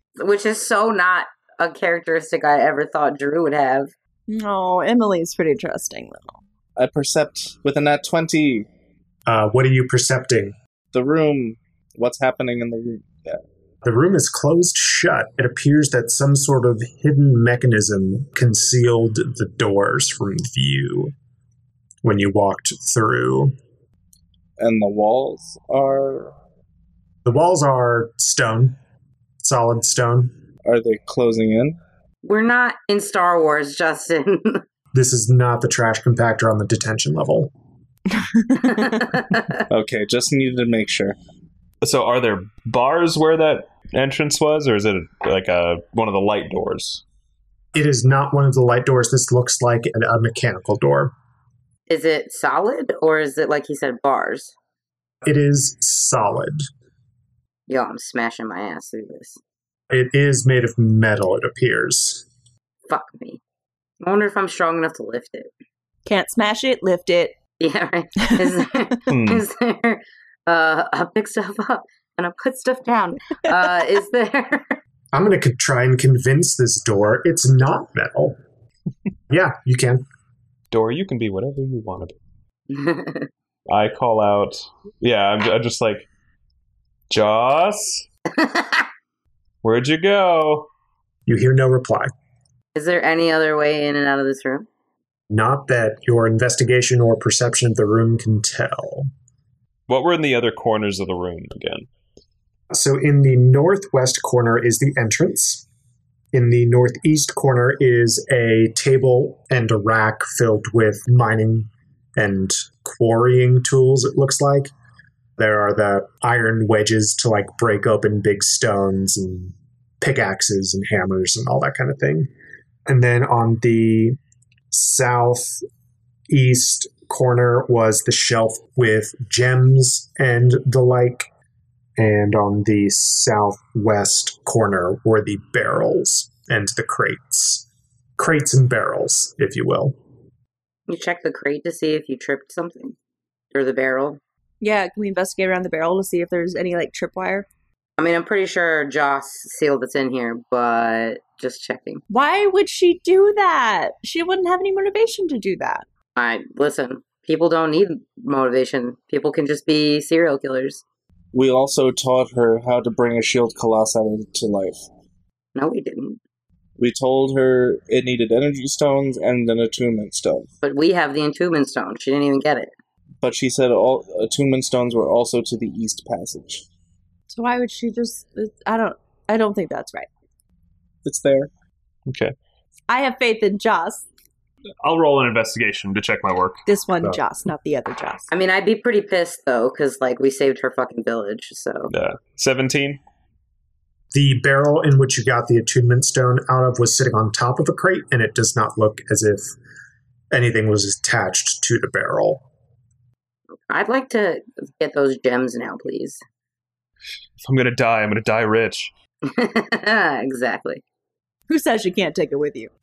Which is so not a characteristic I ever thought Drew would have. no, Emily's pretty trusting though. I percept with a nat 20 Uh, what are you percepting? the room. What's happening in the room? The room is closed shut. It appears that some sort of hidden mechanism concealed the doors from view when you walked through. And the walls are. The walls are stone, solid stone. Are they closing in? We're not in Star Wars, Justin. This is not the trash compactor on the detention level. Okay, just needed to make sure. So are there bars where that entrance was, or is it like a one of the light doors? It is not one of the light doors. This looks like an, a mechanical door. is it solid or is it like he said bars? It is solid. Yo, I'm smashing my ass through this. It is made of metal, it appears. Fuck me. I wonder if I'm strong enough to lift it. Can't smash it, lift it. Yeah, right. Is there, Hmm. is there uh, I pick stuff up and I put stuff down. Uh, is there? I'm going to try and convince this door it's not metal. yeah, you can. Door, you can be whatever you want to be. I call out. Yeah, I'm, I'm just like, Joss, where'd you go? You hear no reply. is there any other way in and out of this room? Not that your investigation or perception of the room can tell. What were in the other corners of the room again? So, in the northwest corner is the entrance. In the northeast corner is a table and a rack filled with mining and quarrying tools, it looks like. There are the iron wedges to like break open big stones and pickaxes and hammers and all that kind of thing. And then on the southeast corner was the shelf with gems and the like and on the southwest corner were the barrels and the crates. Crates and barrels, if you will. You check the crate to see if you tripped something or the barrel. Yeah, can we investigate around the barrel to see if there's any like tripwire? I mean, I'm pretty sure Joss sealed it's in here, but just checking. Why would she do that? She wouldn't have any motivation to do that. I listen. People don't need motivation. People can just be serial killers. We also taught her how to bring a shield colossi to life. No, we didn't. We told her it needed energy stones and an attunement stone. But we have the entombment stone. She didn't even get it. But she said all attunement stones were also to the east passage. So why would she just I don't I don't think that's right. It's there. Okay, I have faith in Joss. I'll roll an investigation to check my work. This one Oh. Joss, not the other Joss. I mean, I'd be pretty pissed though, because like we saved her fucking village. So Seventeen. The barrel in which you got the attunement stone out of was sitting on top of a crate, and it does not look as if anything was attached to the barrel. I'd like to get those gems now, please. If I'm gonna die, I'm gonna die rich. exactly. Who says you can't take it with you?